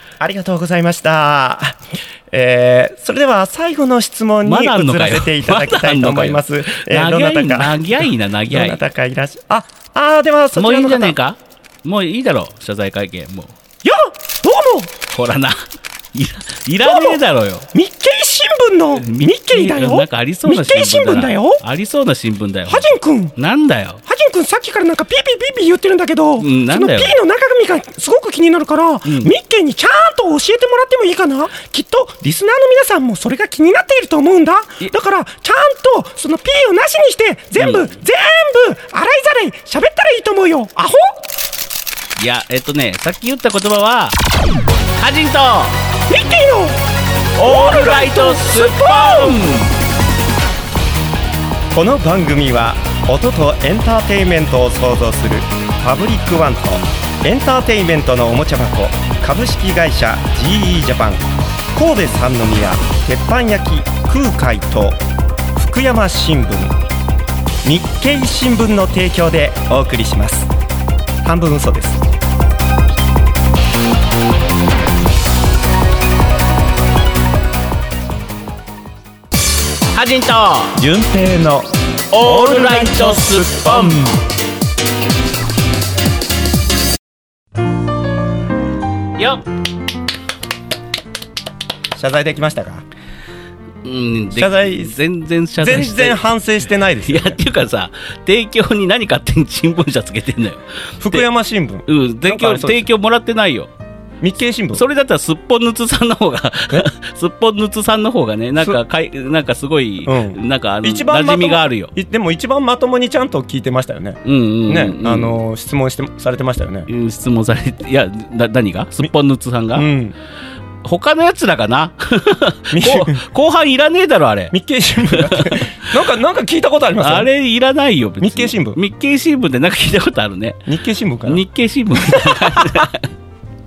ありがとうございましたえー、それでは最後の質問にま移だあんのからよせていただきたいと思います。えー長どないな、たか、長いな、ど長。ないたかいらっしゃ、あ、あーではそちもうらいいのんじゃ方。ねえいかもういいだろう、謝罪会見、もう。や、どうも、ほらな。いらいらねえだろうよ。日経新聞の日経だよ。なんかありそうな日経新聞だよ。ありそうな新聞だよ。ハジン君、なんだよ。ハジン君さっきからなんかピーピーピーピー言ってるんだけど、んなそんのだピよーの中身がすごく気になるから、日経にちゃんと教えてもらってもいいかな。きっとリスナーの皆さんもそれが気になっていると思うんだい。だからちゃんとそのピーをなしにして全部、うん全部洗いざらい喋ったらいいと思うよ。アホ。いや、えっとね、さっき言った言葉は、ハジンと、日経のオールライトスッポンこの番組は音とエンターテインメントを創造するパブリックワンとエンターテインメントのおもちゃ箱株式会社 GE ジャパン神戸三宮鉄板焼き空海と福山新聞日経新聞の提供でお送りします半分嘘ですハジンと、純平のオールライトスッポンよっ謝罪できましたかうん、で謝罪全然謝罪全して然反省してないですいよや、っていうかさ、提供に何勝手に新聞社つけてんのよ。福山新聞うなん、提んかありそう供、です提供もらってないよ。日経新聞それだったらすっぽんぬつさんの方が、 すっぽんぬつさんの方がね、なんかかい、なんかすごい、うんなんかあの、一番馴ま染ともみがあるよ。いでも一番まともにちゃんと聞いてましたよね。うんうん、うん。ね、あ、の質問してされてましたよね。うん、質問されて、いや、な、何がすっぽんぬつさんが、うん、他のやつらかなみ後後半いらねえだろ、あれ。日経新 聞だってなんかなんか聞いたことありますよあれいらないよ、別に日経新聞日経新聞でなんか聞いたことあるね。日経新聞かな日経 新聞